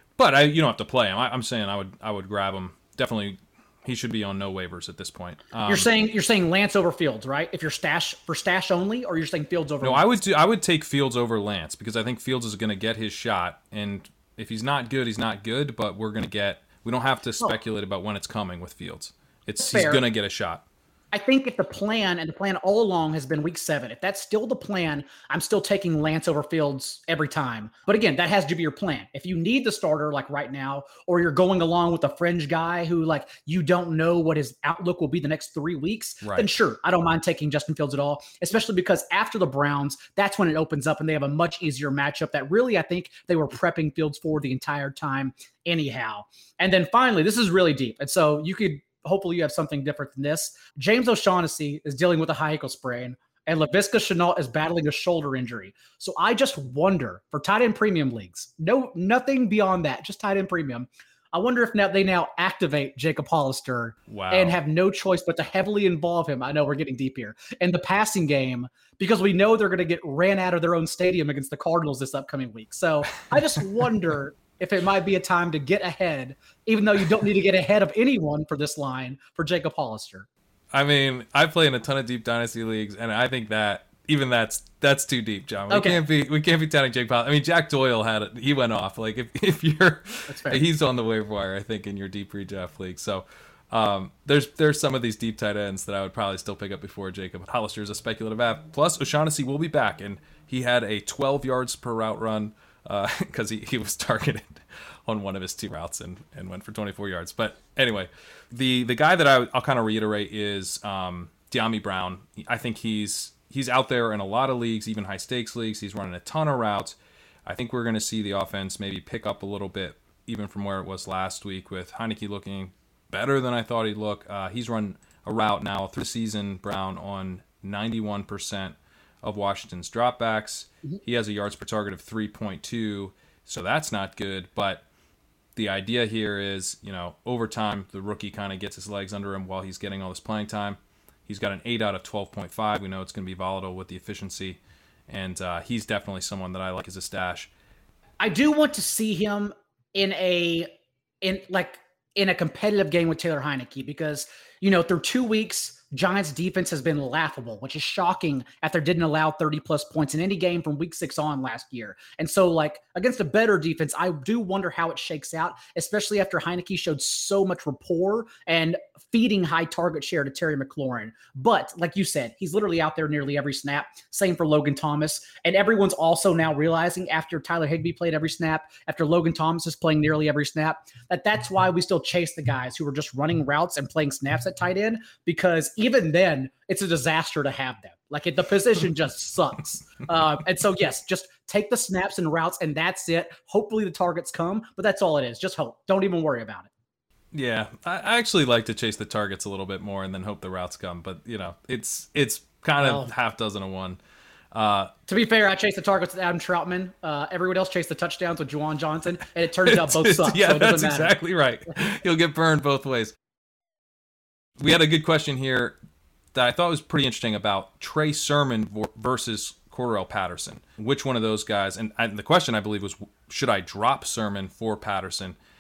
But I, you don't have to play him. I, I'm saying I would I would grab him. Definitely he should be on no waivers at this point. Um, you're saying you're saying Lance over Fields, right? If you're stash for stash only, or you're saying Fields over. No, Lance? I would do. I would take Fields over Lance because I think Fields is going to get his shot, and if he's not good, he's not good. But we're going to get. We don't have to speculate about when it's coming with Fields. It's he's going to get a shot. I think if the plan and the plan all along has been week seven, if that's still the plan, I'm still taking Lance over Fields every time. But again, that has to be your plan. If you need the starter like right now, or you're going along with a fringe guy who like you don't know what his outlook will be the next three weeks, right. then sure, I don't mind taking Justin Fields at all, especially because after the Browns, that's when it opens up and they have a much easier matchup that really I think they were prepping Fields for the entire time anyhow. And then finally, this is really deep. And so you could hopefully you have something different than this. James O'Shaughnessy is dealing with a high ankle sprain, and Laviska Shenault is battling a shoulder injury. So I just wonder for tight end premium leagues, no nothing beyond that, just tight end premium. I wonder if now they now activate Jacob Hollister wow. and have no choice but to heavily involve him. I know we're getting deep here in the passing game because we know they're going to get ran out of their own stadium against the Cardinals this upcoming week. So I just wonder if it might be a time to get ahead, even though you don't need to get ahead of anyone for this line for Jacob Hollister. I mean, I play in a ton of deep dynasty leagues, and I think that even that's that's too deep, John. We okay. can't be we can't be telling Jake Paul. I mean, Jack Doyle had it. He went off. Like if if you're he's on the waiver wire, I think in your deep redraft league. So. Um, there's there's some of these deep tight ends that I would probably still pick up before Jacob Hollister is a speculative app. Plus, O'Shaughnessy will be back, and he had a 12 yards per route run because uh, he, he was targeted on one of his two routes and, and went for 24 yards. But anyway, the the guy that I, will kind of reiterate is um, Dyami Brown. I think he's he's out there in a lot of leagues, even high stakes leagues. He's running a ton of routes. I think we're going to see the offense maybe pick up a little bit, even from where it was last week, with Heinicke looking better than I thought he'd look. Uh, he's run a route now through the season, Brown, on 91% of Washington's dropbacks. Mm-hmm. He has a yards per target of 3.2, so that's not good. But the idea here is, you know, over time, the rookie kind of gets his legs under him while he's getting all this playing time. He's got an 8 out of 12.5. We know it's going to be volatile with the efficiency. And uh, he's definitely someone that I like as a stash. I do want to see him in a in like in a competitive game with Taylor Heinicke because you know through two weeks Giants defense has been laughable, which is shocking after didn't allow 30 plus points in any game from week six on last year. And so, like, against a better defense, I do wonder how it shakes out, especially after Heinicke showed so much rapport and feeding high target share to Terry McLaurin. But like you said, he's literally out there nearly every snap. Same for Logan Thomas. And everyone's also now realizing after Tyler Higbee played every snap, after Logan Thomas is playing nearly every snap, that that's why we still chase the guys who are just running routes and playing snaps at tight end because then, it's a disaster to have them. Like it, the position just sucks. Uh, and so, yes, just take the snaps and routes, and that's it. Hopefully, the targets come, but that's all it is. Just hope. Don't even worry about it. Yeah, I actually like to chase the targets a little bit more and then hope the routes come. But you know, it's it's kind of well, half dozen of one. Uh, to be fair, I chased the targets with Adam Trautman. Uh, everyone else chased the touchdowns with Juwan Johnson, and it turns out both suck. yeah, so that's exactly right. You'll get burned both ways. We had a good question here that I thought was pretty interesting about Trey Sermon versus Cordarrelle Patterson. Which one of those guys? And, the question I believe was, should I drop Sermon for Patterson?